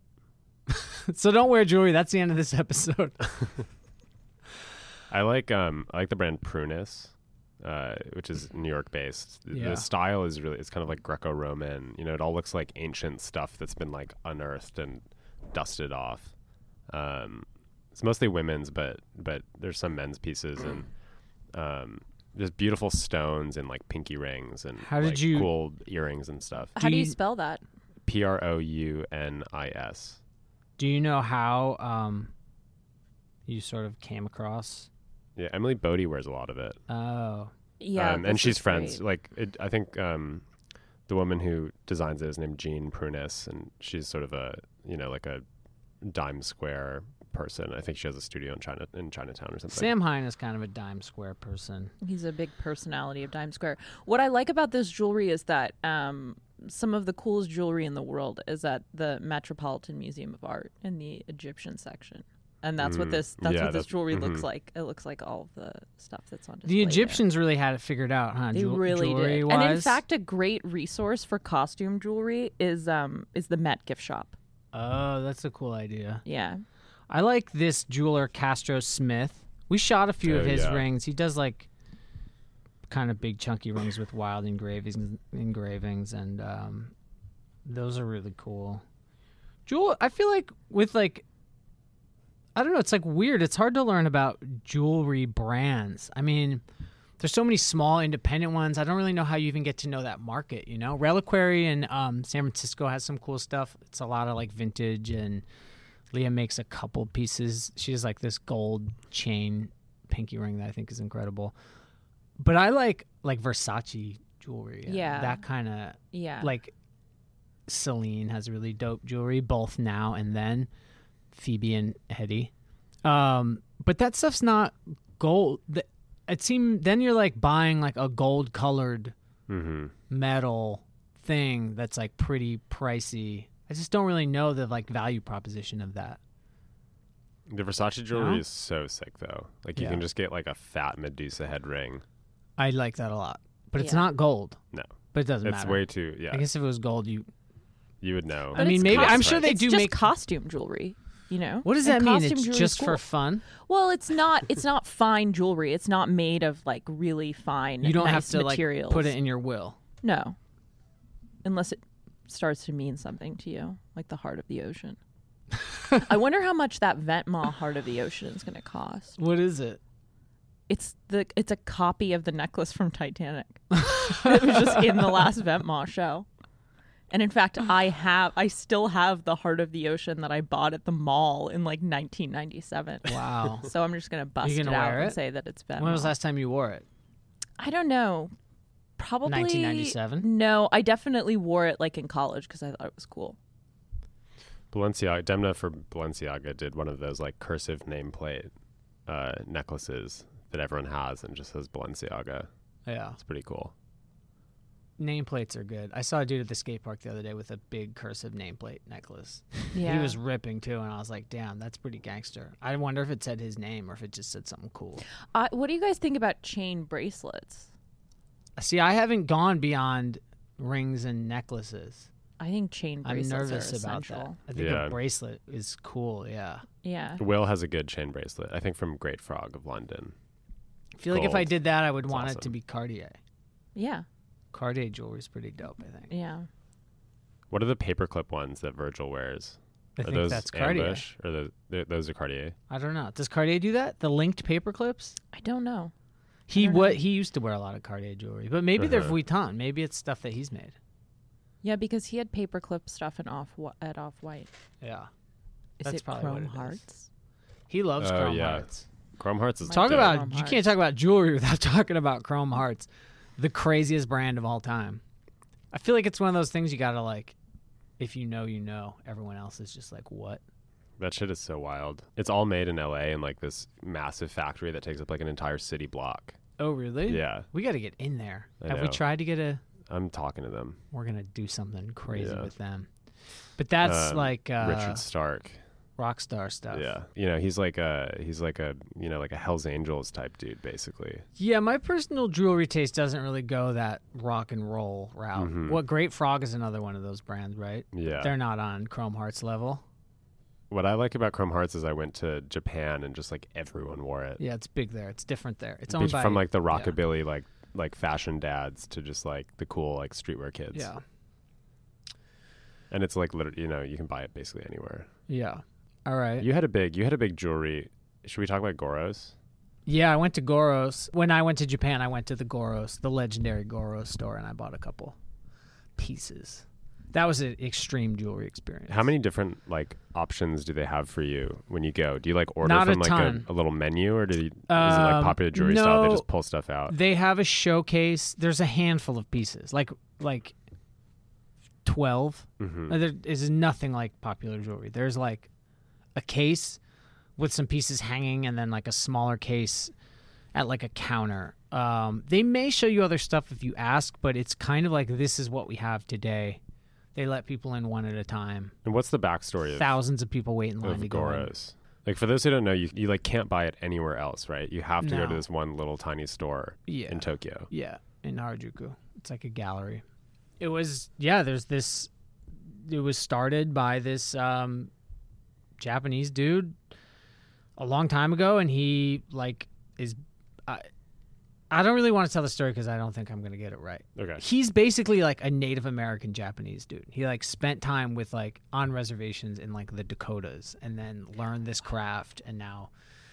so don't wear jewelry. That's the end of this episode. I like um I like the brand Prunus, uh, which is New York based. The- Yeah. The style is really it's kind of like Greco Roman. You know, it all looks like ancient stuff that's been like unearthed and dusted off. Um, it's mostly women's, but but there's some men's pieces and um, just beautiful stones and like pinky rings and How did like, you- cool earrings and stuff. How do you you- spell that? P R O U N I S. Do you know how um, you sort of came across? Yeah, Emily Bodie wears a lot of it. Oh, Yeah. um, this and she's is friends. great. Like it, I think um, the woman who designs it is named Jean Prunus, and she's sort of a you know like a dime square person. I think she has a studio in China in Chinatown or something. Sam Hine is kind of a dime square person. He's a big personality of Dime Square. What I like about this jewelry is that um, some of the coolest jewelry in the world is at the Metropolitan Museum of Art in the Egyptian section. And that's what Mm, this that's yeah, what this that- jewelry mhm. looks like. It looks like all of the stuff that's on display. The there. Egyptians really had it figured out, huh? They Jew- really did. jewelry-wise? And in fact, a great resource for costume jewelry is um is the Met gift shop. oh, that's a cool idea. Yeah. I like this jeweler Castro Smith. We shot a few Oh, of his yeah. rings. He does like kind of big chunky rings with wild engravings engravings and um, those are really cool. Jewel I feel like with like I don't know, it's like weird. It's hard to learn about jewelry brands. I mean, there's so many small independent ones. I don't really know how you even get to know that market, you know? Reliquary in um, San Francisco has some cool stuff. It's a lot of like vintage and Leah makes a couple pieces. She has like this gold chain pinky ring that I think is incredible. But I like like Versace jewelry. and Yeah. That kind of Yeah. like Celine has really dope jewelry, both now and then. Phoebe and Hetty. Um, but that stuff's not gold. Th- It seem then you're like buying like a gold colored hmm metal thing that's like pretty pricey. I just don't really know the like value proposition of that. The Versace jewelry No? is so sick though. Like you Yeah. can just get like a fat Medusa head ring. I like that a lot, but it's Yeah. not gold. No. but it doesn't it's matter. way too. Yeah, I guess if it was gold, you. you would know. I But mean, it's maybe- I'm sure they it's do just make- costume jewelry. You know, What does And that mean? costume It's jewelry is just cool. for fun. Well, it's not. It's not fine jewelry. It's not made of like really fine. You don't nice have to materials. like put it in your will. No, unless it starts to mean something to you, like the heart of the ocean. I wonder how much that Ventma heart of the ocean is going to cost. What is it? It's the. It's a copy of the necklace from Titanic. it was just in the last Ventma show. And in fact, I have, I still have the Heart of the Ocean that I bought at the mall in like 1997. Wow. So I'm just gonna bust gonna it out wear and it? say that it's Venmo. when was the last time you wore it? I don't know. Probably 1997? No, I definitely wore it like in college because I thought it was cool. Balenciaga Demna for Balenciaga did one of those like cursive nameplate uh, necklaces that everyone has and just says Balenciaga. Yeah. It's pretty cool. Nameplates are good. I saw a dude at the skate park the other day with a big cursive nameplate necklace. Yeah. He was ripping too, and I was like, damn, that's pretty gangster. I wonder if it said his name or if it just said something cool. I, what do you guys think about chain bracelets? See, I haven't gone beyond rings and necklaces. I think chain I'm bracelets nervous are about essential. that. I think Yeah. a bracelet is cool, yeah. Yeah. Will has a good chain bracelet, I think from Great Frog of London. I feel like if I Gold. did that, I would want it to awesome. be Cartier. Yeah. Cartier jewelry is pretty dope, I think. Yeah. What are the paperclip ones that Virgil wears? I are think those that's Cartier. ambush or those, th- those are Cartier? I don't know. Does Cartier do that? The linked paper clips? I don't know. He don't know. what he used to wear a lot of Cartier jewelry, but maybe they're Uh-huh. Vuitton. Maybe it's stuff that he's made. Yeah, because he had paperclip stuff and off at off white. Yeah, Is That's it probably what chrome it is. hearts? he loves Oh, Chrome yeah. Hearts. Chrome Hearts is My Talk dope. about Chrome you Hearts. can't talk about jewelry without talking about Chrome Hearts, the craziest brand of all time. I feel like it's one of those things you gotta like. If you know, you know. Everyone else is just like, what? That shit is so wild. It's all made in LA in like this massive factory that takes up like an entire city block. Oh, really? Yeah. We got to get in there. I Have we know. tried to get a? I'm talking to them. We're gonna do something crazy Yeah. with them. But that's Um, like uh, Richard Stark. rock star stuff. Yeah. You know, he's like a he's like a, you know, like a Hells Angels type dude basically. Yeah, my personal jewelry taste doesn't really go that rock and roll route. Mhm. What Great Frog is another one of those brands, right? Yeah. They're not on Chrome Hearts level. what I like about Chrome Hearts is I went to Japan and just like everyone wore it. Yeah, it's big there. It's different there. It's Be- owned by from like the yeah. rockabilly like like fashion dads to just like the cool like streetwear kids. Yeah, And it's like literally, you know, you can buy it basically anywhere. yeah. All right. You had a big you had a big jewelry. Should we talk about Goros? yeah, I went to Goros. When I went to Japan, I went to the Goros, the legendary Goros store, and I bought a couple pieces. That was an extreme jewelry experience. How many different like options do they have for you when you go? Do you like order Not a from like ton. a, little menu, or do you, is it Um, like popular jewelry style? They no. just pull stuff out. They have a showcase. There's a handful of pieces, like like twelve. hmm Uh, There is nothing like popular jewelry. There's like a case with some pieces hanging, and then like a smaller case at like a counter. Um, they may show you other stuff if you ask, but it's kind of like this is what we have today. They let people in one at a time. And what's the backstory of, Thousands of people wait in line of to go. in. Goros? Like for those who don't know, you you like can't buy it anywhere else, right? You have to go to No. this one little tiny store Yeah. in Tokyo. Yeah, in Harajuku. It's like a gallery. It was yeah, there's this it was started by this um Japanese dude a long time ago and he like is I I don't really want to tell the story cuz I don't think I'm going to get it right. Okay. He's basically like a Native American Japanese dude. He like spent time with like on reservations in like the Dakotas and then learned this craft and now